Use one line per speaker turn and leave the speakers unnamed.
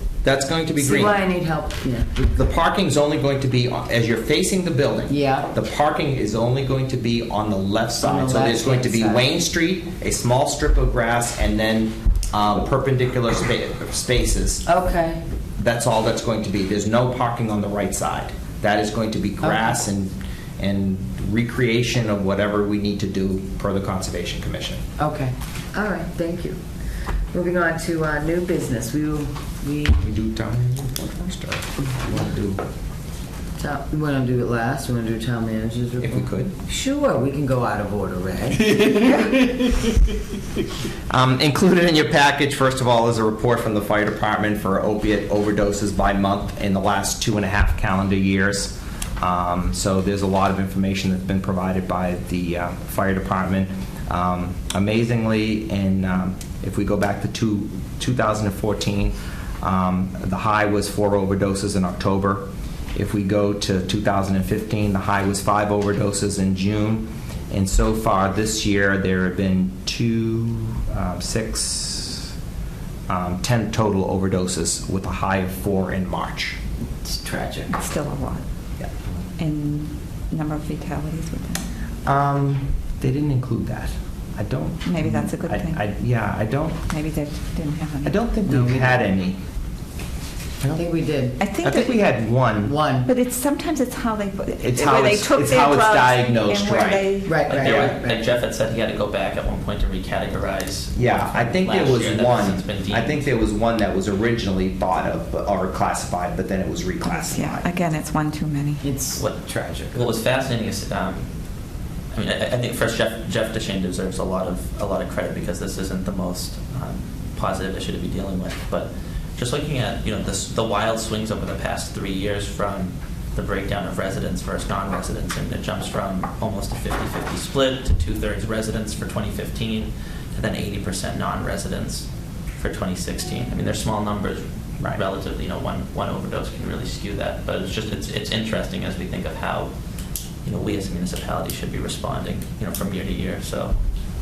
That's going to be green.
See why I need help? Yeah.
The parking's only going to be, on- as you're facing the building.
Yeah.
The parking is only going to be on the left side.
On the
So there's going to be
left-hand side.
Wayne Street, a small strip of grass, and then um, perpendicular spa- spaces.
Okay,
That's all that's going to be. There's no parking on the right side. That is going to be grass and, and recreation of whatever we need to do per the Conservation Commission.
okay, all right, thank you. Moving on to uh, new business, we, will- we,
We do town meeting first, or you wanna do-
ta- we want to do it last, we want to do town managers report?
if we could?
Sure, we can go out of order, Ray.
Um, included in your package, first of all, is a report from the fire department for opiate overdoses by month in the last two and a half calendar years. Um, so there's a lot of information that's been provided by the uh, fire department. Um, amazingly, in um, if we go back to two, 2014, um, the high was four overdoses in October. If we go to 2015, the high was five overdoses in June. And so far this year, there have been two, um, six, um, 10 total overdoses with a high of four in March.
It's tragic.
It's still a lot. And number of fatalities with that.
Um, They didn't include that. I don't.
Maybe that's a good
I-
thing.
I- Yeah, I don't,
Maybe they didn't have any.
I don't think
No,
we've
we
had any.
I don't think we did.
I
I
think
think we
that,
had one.
One.
but it's, sometimes it's how they, put it-
It's how
where they
it's-
took
it's
their
how it's
drugs
diagnosed,
and where
right.
they.
Right, right,
Like,
right,
there were- like
right.
Jeff had said he had to go back at one point to recategorize.
Yeah, I think there
last
was
year that
one.
since been
I
deemed.
think there was one that was originally thought of but- or classified, but then it was reclassified.
Yeah, again, it's one too many.
It's
What-
tragic.
What was fascinating is, um, I mean, I, I think first Jeff Jeff Deshane deserves a lot of a lot of credit because this isn't the most um, positive issue to be dealing with. But just looking at you know the s the wild swings over the past three years from the breakdown of residents versus non-residents, and it jumps from almost a 50-50 split to two-thirds residents for 2015, to then 80% non-residents for 2016. I mean, they're small numbers
Right.
relatively. You know, one one overdose can really skew that. But it's just it's it's interesting as we think of how you know, we as a municipality should be responding, you know, from year to year, so.